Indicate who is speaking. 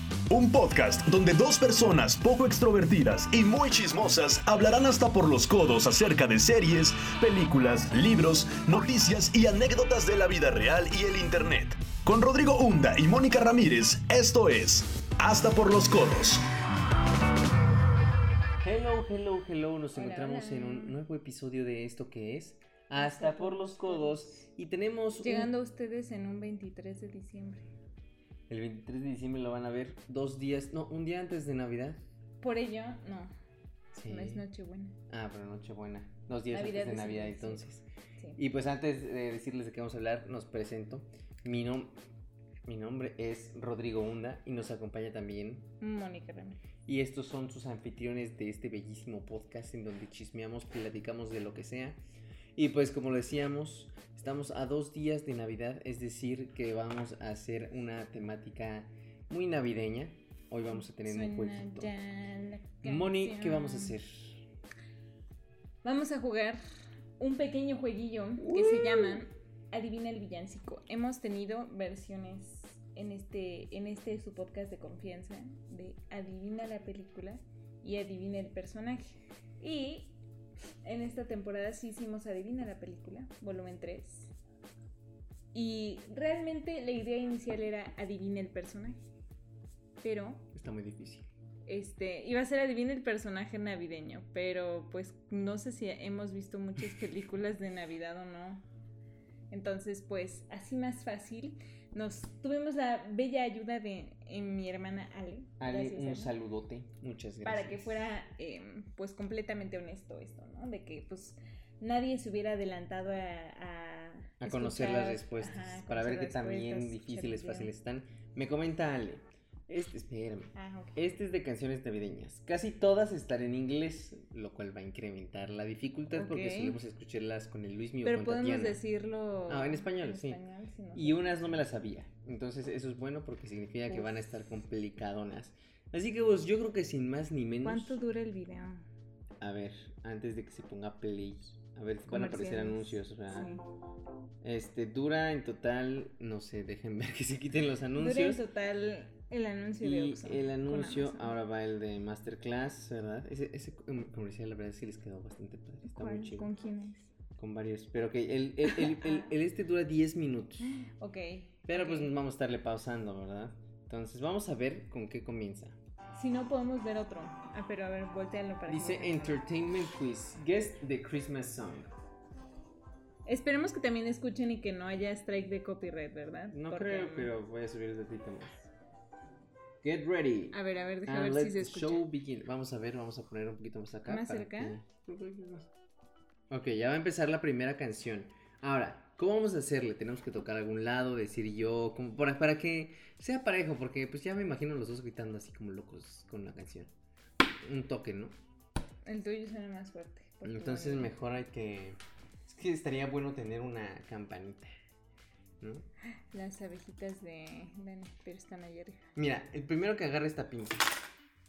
Speaker 1: Un podcast donde dos personas poco extrovertidas y muy chismosas hablarán hasta por los codos acerca de series, películas, libros, noticias y anécdotas de la vida real y el Internet. Con Rodrigo Hunda y Mónica Ramírez, esto es Hasta por los codos.
Speaker 2: Hello, hello, hello. Nos
Speaker 3: Hola,
Speaker 2: encontramos
Speaker 3: hola.
Speaker 2: en un nuevo episodio de esto que es Hasta por los codos. Y tenemos un-
Speaker 3: Llegando a ustedes en un 23 de diciembre.
Speaker 2: el 23 de diciembre lo van a ver dos días, no, un día antes de Navidad.
Speaker 3: Por ello, no,
Speaker 2: Sí.
Speaker 3: no es Nochebuena.
Speaker 2: Ah, pero Nochebuena. Dos días
Speaker 3: Navidad
Speaker 2: antes de
Speaker 3: es-
Speaker 2: Navidad,
Speaker 3: sí.
Speaker 2: entonces.
Speaker 3: Sí.
Speaker 2: Y pues antes de decirles de qué vamos a hablar, nos presento. Mi, nom- mi nombre es Rodrigo Hunda y nos acompaña también
Speaker 3: Mónica Ramírez.
Speaker 2: Y estos son sus anfitriones de este bellísimo podcast en donde chismeamos, platicamos de lo que sea. Y pues como lo decíamos, estamos a dos días de Navidad, es decir, que vamos a hacer una temática muy navideña. Hoy vamos a tener un
Speaker 3: Suena
Speaker 2: jueguito.
Speaker 3: ya la
Speaker 2: Moni, ¿qué
Speaker 3: canción.
Speaker 2: vamos a hacer?
Speaker 3: Vamos a jugar un pequeño jueguillo que se llama Adivina el villancico. Hemos tenido versiones en este, en este su podcast de confianza de Adivina la película y Adivina el personaje. Y en esta temporada sí hicimos Adivina la película, volumen 3. Y realmente la idea inicial era Adivina el personaje. Pero
Speaker 2: Está muy difícil.
Speaker 3: este, iba a ser adivina el personaje navideño, pero pues no sé si hemos visto muchas películas de Navidad o no. Entonces, pues así más fácil. Nos tuvimos la bella ayuda de eh, mi hermana Ale.
Speaker 2: Ale,
Speaker 3: Gracias,
Speaker 2: un
Speaker 3: Ale.
Speaker 2: saludote. Muchas gracias.
Speaker 3: Para que fuera eh, pues completamente honesto esto, ¿no? De que pues nadie se hubiera adelantado a... A,
Speaker 2: A conocer las
Speaker 3: escuchar,
Speaker 2: respuestas,
Speaker 3: ajá, a
Speaker 2: para ver qué
Speaker 3: conocer
Speaker 2: también
Speaker 3: respuestas,
Speaker 2: difíciles,
Speaker 3: escuchar
Speaker 2: fáciles
Speaker 3: guiones.
Speaker 2: están. Me comenta Ale. Este, espérame.
Speaker 3: Ah, ok.
Speaker 2: Este es de canciones navideñas. Casi todas están en inglés, lo cual va a incrementar la dificultad porque
Speaker 3: Ok.
Speaker 2: solemos escucharlas con el Luis Mío.
Speaker 3: Pero podemos decirlo...
Speaker 2: Ah, en español, sí.
Speaker 3: español, si no-
Speaker 2: Y unas no me las sabía. Entonces eso es bueno porque significa que van a estar complicadonas. Así que pues yo creo que sin más ni menos.
Speaker 3: ¿Cuánto dura el video?
Speaker 2: A ver, antes de que se ponga play. A ver, van a aparecer
Speaker 3: Comerciales.
Speaker 2: anuncios. ¿verdad?
Speaker 3: Sí.
Speaker 2: Este, dura en total, no sé, dejen ver que se quiten los
Speaker 3: Dura en
Speaker 2: anuncios.
Speaker 3: total el anuncio de
Speaker 2: Y
Speaker 3: Oxxo.
Speaker 2: el
Speaker 3: con
Speaker 2: anuncio,
Speaker 3: Amazon.
Speaker 2: ahora va el de Masterclass, ¿verdad? Ese, ese com- comercial, la verdad, sí les quedó bastante padre. Está muy
Speaker 3: ¿Cuál?
Speaker 2: chido.
Speaker 3: ¿Con quién es?
Speaker 2: Con varios. Pero que el, el- el- el- el este dura 10 minutos.
Speaker 3: Ok.
Speaker 2: Pero pues
Speaker 3: ok.
Speaker 2: vamos a estarle pausando, ¿verdad? Entonces vamos a ver con qué comienza.
Speaker 3: Si no, podemos ver otro. Ah, pero a ver, voltealo para que
Speaker 2: Dice
Speaker 3: no se vea.
Speaker 2: Entertainment Quiz. Guess the Christmas Song.
Speaker 3: Esperemos que también escuchen y que no haya strike de copyright, ¿verdad?
Speaker 2: No
Speaker 3: Porque-
Speaker 2: creo, pero voy a subir un ratito más. Get ready.
Speaker 3: A ver, a ver, deja
Speaker 2: And
Speaker 3: ver
Speaker 2: Ah, let
Speaker 3: si se
Speaker 2: the
Speaker 3: escucha.
Speaker 2: show begin. Vamos a ver, vamos a poner un poquito más acá.
Speaker 3: ¿Más
Speaker 2: para
Speaker 3: cerca?
Speaker 2: que- Ok, ya va a empezar la primera canción. Ahora, ¿cómo vamos a hacerle? Tenemos que tocar algún lado, decir yo, como para, para que sea parejo, porque pues ya me imagino los dos gritando así como locos con la canción. Un toque, ¿no?
Speaker 3: El tuyo suena más fuerte. porque
Speaker 2: Entonces
Speaker 3: bueno.
Speaker 2: mejor hay que... Es que estaría bueno tener una campanita, ¿no?
Speaker 3: Las abejitas de Dani, pero están allá arriba.
Speaker 2: Mira, el primero que agarre esta pinza.